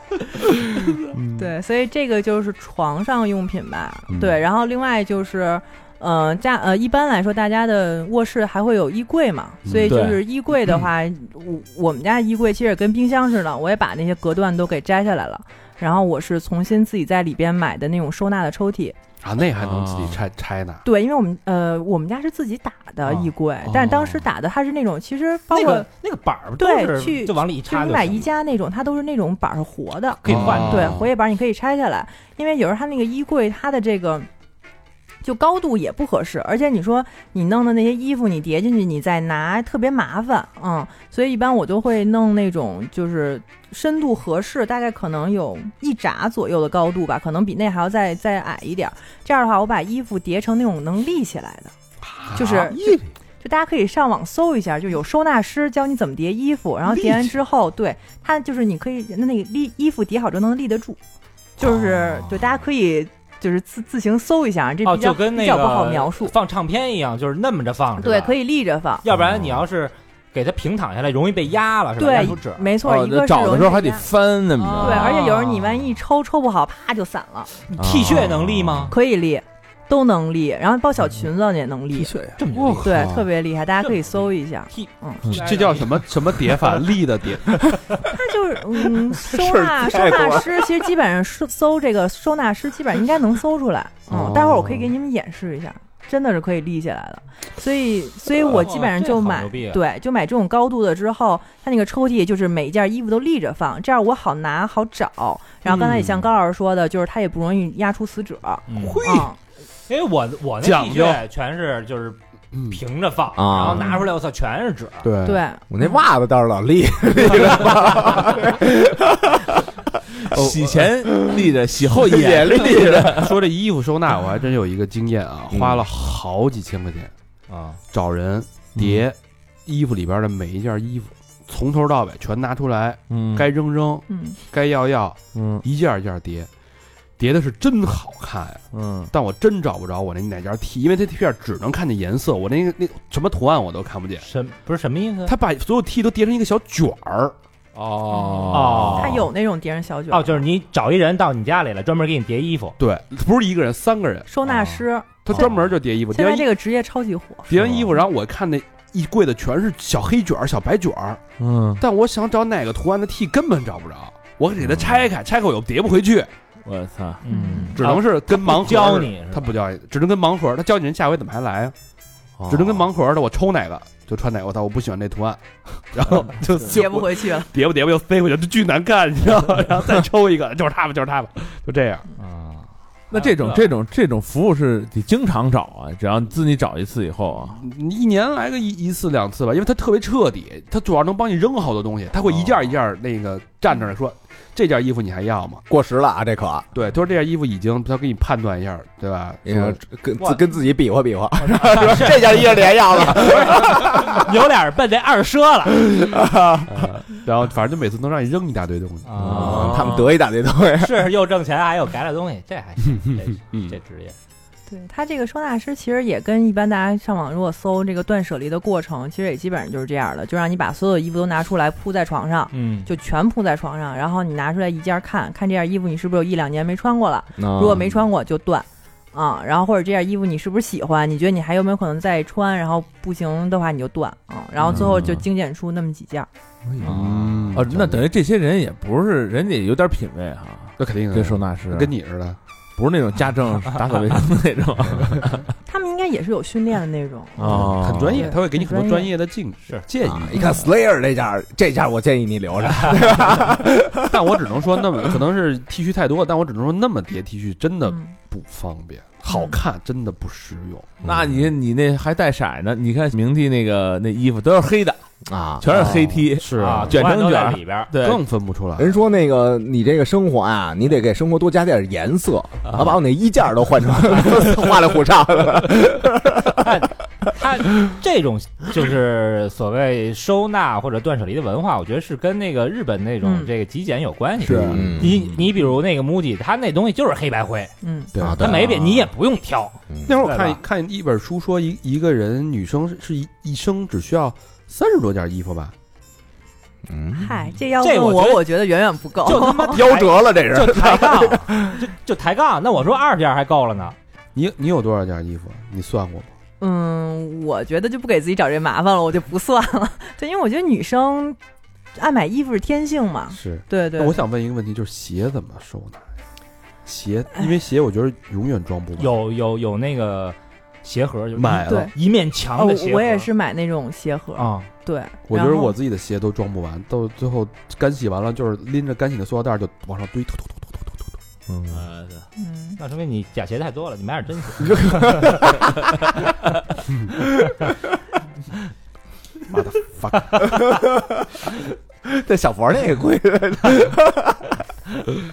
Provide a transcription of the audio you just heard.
对，所以这个就是床上用品吧，嗯对，然后另外就是。嗯、家呃，一般来说，大家的卧室还会有衣柜嘛，嗯所以就对是衣柜的话，我我们家衣柜其实也跟冰箱似的，我也把那些隔断都给摘下来了，然后我是重新自己在里边买的那种收纳的抽屉，啊，那还能自己拆拆呢？对，因为我们呃，我们家是自己打的衣柜，但是当时打的它 是那种，其实包那 括、个那个板儿都对是去就往里一就是插你就买行宜家那种，它都是那种板儿是活的，可以换哦对，活页板儿你可以拆下来，因为有时候它那个衣柜它的这个。就高度也不合适，而且你说你弄的那些衣服，你叠进去，你再拿特别麻烦，嗯，所以一般我都会弄那种就是深度合适，大概可能有一拃左右的高度吧，可能比那还要再再矮一点儿。这样的话，我把衣服叠成那种能立起来的，就是啊哎就大家可以上网搜一下，就有收纳师教你怎么叠衣服，然后叠完之后，对它就是你可以那那个立衣服叠好之后能立得住，哦就是就大家可以就是自自行搜一下，这哦，比较、就跟那比较个不好描述，放唱片一样，就是那么着放，对，可以。以立着放，要不然你要是给它平躺下来，容易被压了，是吧？对压出褶儿。没错，哦一个是找的时哦候还得容易翻那么对，着，啊而且有时候你万一一抽抽不好，啪就散了， T 恤能立吗？可以立，都能立，然后包嗯小裙子也能立，这么我牛逼靠对，特别厉害，大家可以搜一下。 T，嗯这这叫什么什么叠 法？立的叠，它就是嗯，收事儿纳收太多纳了师其实基本上搜搜这个收纳师，基本上应该能搜出来。嗯哦，待会儿我可以给你们演示一下，真的是可以立起来的。所以，所以我基本上这就好买牛逼啊对，就买这种高度的之后，它那个抽屉就是每一件衣服都立着放，这样我好拿好找。然后刚才也像高老师说的，就是它也不容易压出死褶。嗯嗯，因为我我那讲 T 究恤全是就是嗯，平着放，啊然后拿出来，我操，全是褶。对，对， 我那袜子倒是老立，洗前哦呃立着，洗 后也也立着，说这衣服收纳，我还真有一个经验啊，嗯花了好几千块钱啊，找人叠衣服里边的每一件衣服，从头到尾全拿出来，嗯该扔扔，嗯，该要要，嗯一件一件叠，叠的是真好看呀。嗯但我真找不着我那哪件 T，因为这 T 恤只能看见颜色，我那个那什么图案我都看不见。什不是什么意思？他把所有 T 都叠成一个小卷儿，哦它有那种叠人小卷哦，，就是你找一人到你家里来，专门给你叠衣服。对，不是一个人，三个人，收纳师。他专门就叠衣服，现叠在完这个职业超级火，叠完衣服，然后我看那一柜子全是小黑卷儿、小白卷儿，嗯，但我想找哪个图案的 T 根本找不着，我给它拆开，拆开我又叠不回去，我操，嗯只能是跟盲盒教你是吧他不教你，只能跟盲盒，他教你人下回怎么还来啊？哦 只能跟盲盒似的，我抽哪个就穿哪个。我操，我不喜欢这图案， 然后就就接不回去了。叠吧叠吧又塞回去，就巨难看，你知道吗？然后再抽一个，就是它吧，就是它吧，就这样。啊，那这种啊这种这种服务是得经常找啊，只要自己找一次以后啊，你一年来个一一次两次吧，因为它特别彻底，它主要能帮你扔好多东西，它会一件一件那个站那儿说，这件衣服你还要吗？过时了啊，这可对，他说这件衣服已经，他给你判断一下，对吧？你看说跟哇自跟自己比划比划，说 这件衣服连要了，有点儿奔这二奢了呃然后反正就每次能让你扔一大堆东西。啊他们得一大堆东西，是又挣钱还又改点东西，这还 行，嗯这这职业对他这个收纳师，其实也跟一般大家上网如果搜这个断舍离的过程，其实也基本上就是这样的，就让你把所有衣服都拿出来铺在床上，嗯，就全铺在床上，然后你拿出来一件儿看看这件衣服你是不是有一两年没穿过了，如如果没穿过就断。啊、然后或者这件衣服你是不是喜欢？你觉得你还有没有可能再穿？然后不行的话你就断啊、然后最后就精简出那么几件儿。哎嗯哦，那等于这些人也不是人家也有点品位哈、那肯定的这收纳师跟你似的，不是那种家 政打扫卫生的 那种他们应该也是有训练的那种。啊，很专业，他会给你很多很专专业业的建是建议。啊一看 Slayer 这件，这件我建议你留着，但我只能说，那么可能是 T 恤太多，但我只能说那么叠 T 恤真的嗯，不方便，好看真的不实用。那你你那还带色呢？你看明帝那个那衣服都是黑的，啊。全是黑 T，、是啊，卷成图案都在卷儿里边儿，对，更分不出来。人说那个你这个生活啊，你得给生活多加点颜色，然后把我那衣架都换成花里胡哨的。 它这种就是所谓收纳或者断舍离的文化，我觉得是跟那个日本那种嗯这个极简有关系。是嗯你你比如那个 MUJI，它那东西就是黑白灰，嗯，对啊它没变，你也不用挑。嗯那会儿对我看吧看一本书说一一个人女生是是一一生只需要三十多件衣服吧，嗯嗨，这要这问我我觉，得我觉得远远不够。就他妈 夭折了，这就是。抬杠，就就抬杠。那我说二十件还够了呢，你你有多少件衣服？你算过吗？嗯，我觉得就不给自己找这麻烦了，我就不算了。对，因为我觉得女生爱买衣服是天性嘛。是。对对那我，想问一个问题，就是鞋怎么收纳呀？鞋，哎因为鞋我觉得永远装不满。有有有那个鞋盒，就是一买了对，一面墙哦的鞋盒。我也是买那种鞋盒。啊，对，我觉然得后我自己的鞋都装不完，到最后干洗完了，就是拎着干洗的塑料袋就往上堆，突突突突突突突突。呃，对嗯，那说明你假鞋太多了，你买点真鞋。 妈的 fuck！这小佛那个贵，